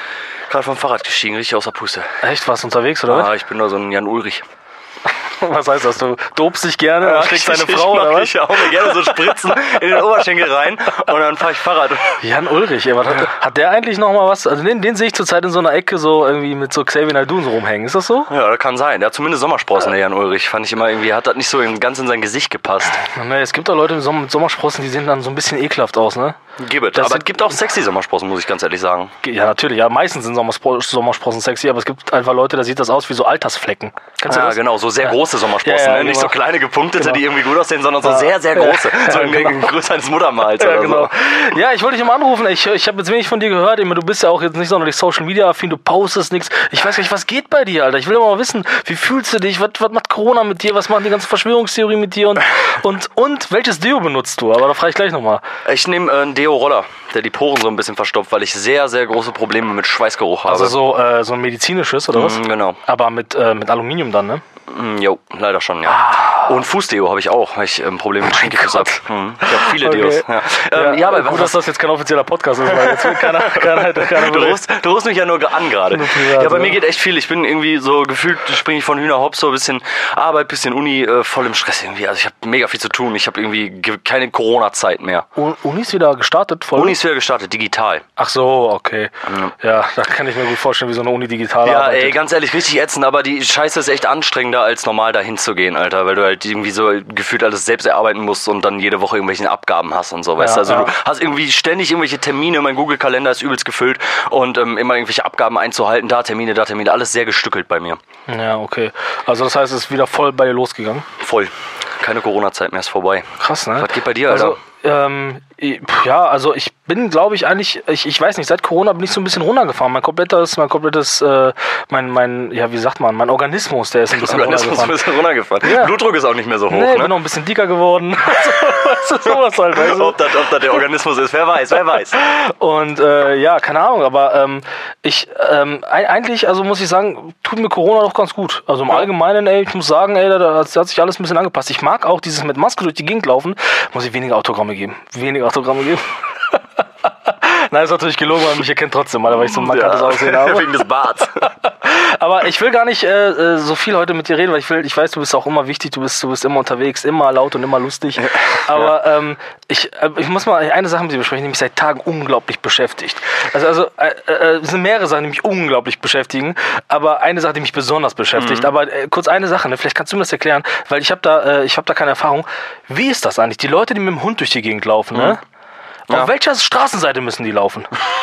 Gerade vom Fahrrad gestiegen, richtig aus der Puste. Echt, warst du unterwegs oder Ah, ich bin nur so ein Jan Ulrich. was? Was heißt das? Du dobst dich gerne und schlägst deine ich, Frau ich, oder was? Ich hau mir gerne so Spritzen in den Oberschenkel rein und dann fahre ich Fahrrad. Jan Ulrich, ey, was hat, hat der eigentlich nochmal was? Also den, den sehe ich zurzeit in so einer Ecke so irgendwie mit so Xavier Naldun so rumhängen. Ist das so? Ja, das kann sein. Der hat zumindest Sommersprossen, der Jan Ulrich. Fand ich immer irgendwie, hat das nicht so in- ganz in sein Gesicht gepasst. Ne, es gibt da Leute mit, Sommer, mit Sommersprossen, die sehen dann so ein bisschen ekelhaft aus, ne? Gibbet. Das Aber sind- es gibt auch sexy Sommersprossen, muss ich ganz ehrlich sagen. Ja, natürlich. Ja, meistens sind Sommerspro Sommersprossen sexy, aber es gibt einfach Leute, da sieht das aus wie so Altersflecken. Kennst du Ja, das? genau, so sehr große Sommersprossen. Ja, ja, ne? Nicht so genau. kleine gepunktete, Genau. die irgendwie gut aussehen, sondern so Ja. sehr, sehr große. Ja, so in genau. in Größe eines Muttermals Ja, oder genau. so. ja, ich wollte dich immer anrufen. Ich, ich habe jetzt wenig von dir gehört. Ich meine, Du bist ja auch jetzt nicht sonderlich Social Media affin, du postest nichts. Ich weiß gar nicht, was geht bei dir, Alter. Ich will immer mal wissen, wie fühlst du dich? Was, was macht Corona mit dir? Was machen die ganzen Verschwörungstheorien mit dir? Und, und, und welches Deo benutzt du? Aber da frage ich gleich nochmal. Ich nehme äh, einen Deo-Roller, der die Poren so ein bisschen verstopft, weil ich sehr, sehr große Probleme mit Schweißgeruch habe. Also so, äh, so ein medizinisches oder was? Mm, genau. Aber mit, äh, mit Aluminium dann, ne? Mm, Jo, leider schon, Ah. ja. Und Fußdeo habe ich auch, weil ich ähm, Probleme Oh mit Schenkelfuß habe. Hm, ich habe viele Deos. Ja, ähm, ja, aber gut, dass was, das jetzt kein offizieller Podcast ist, weil jetzt will keiner, keiner, keiner du, rufst, du rufst mich ja nur ge- an gerade. Nur privat, Ja, bei ja. mir geht echt viel. Ich bin irgendwie so gefühlt, springe ich von Hühnerhop so ein bisschen Arbeit, bisschen Uni, äh, voll im Stress irgendwie. Also ich habe mega viel zu tun. Ich habe irgendwie ge- keine Corona-Zeit mehr. Un- Uni ist wieder gestartet, voll. Uni ist wieder gestartet, digital. Ach so, okay. Ja, da kann ich mir gut vorstellen, wie so eine Uni digital Ja, arbeitet. ey, ganz ehrlich, richtig ätzend, aber die Scheiße ist echt anstrengender, als normal dahin zu gehen, Alter, weil du halt irgendwie so gefühlt alles selbst erarbeiten musst und dann jede Woche irgendwelche Abgaben hast und so, weißt du? Also ja. du hast irgendwie ständig irgendwelche Termine, mein Google-Kalender ist übelst gefüllt und ähm, immer irgendwelche Abgaben einzuhalten, da Termine, da Termine, alles sehr gestückelt bei mir. Ja, okay. Also das heißt, es ist wieder voll bei dir losgegangen. Voll. Keine Corona-Zeit mehr, ist vorbei. Krass, ne? Was geht bei dir, Also, Alter? ähm, ich- pf, ja, also ich bin, glaube ich, eigentlich, ich, ich weiß nicht, seit Corona bin ich so ein bisschen runtergefahren. Mein komplettes, mein komplettes, äh, mein, mein, ja, wie sagt man, mein Organismus, der ist ein bisschen Organismus ist ein runtergefahren. bisschen runtergefahren. Ja. Blutdruck ist auch nicht mehr so hoch, Nee, bin ne? noch ein bisschen dicker geworden. Also, sowas halt, weißt du? Ob das, ob das der Organismus ist, wer weiß, wer weiß. Und äh, ja, keine Ahnung, aber ähm, ich ähm, ei- eigentlich, also muss ich sagen, tut mir Corona doch ganz gut. Also im Allgemeinen, ey, ich muss sagen, ey, da, da hat sich alles ein bisschen angepasst. Ich mag auch dieses mit Maske durch die Gegend laufen, muss ich weniger Autogramme geben. Weniger Autogramme geben. Nein, ist natürlich gelogen, weil mich erkennt trotzdem mal, weil ich so ein markantes Aussehen habe. Wegen des Barts. Aber ich will gar nicht äh, äh, so viel heute mit dir reden, weil ich will, ich weiß, du bist auch immer wichtig, du bist, du bist immer unterwegs, immer laut und immer lustig. Aber ähm, ich, äh, ich muss mal eine Sache mit dir besprechen, die mich seit Tagen unglaublich beschäftigt. Also, also äh, äh, es sind mehrere Sachen, die mich unglaublich beschäftigen, aber eine Sache, die mich besonders beschäftigt. Aber äh, kurz eine Sache, ne? vielleicht kannst du mir das erklären, weil ich habe da, äh, ich habe da keine Erfahrung. Wie ist das eigentlich? Die Leute, die mit dem Hund durch die Gegend laufen, ne? Auf welcher Straßenseite müssen die laufen?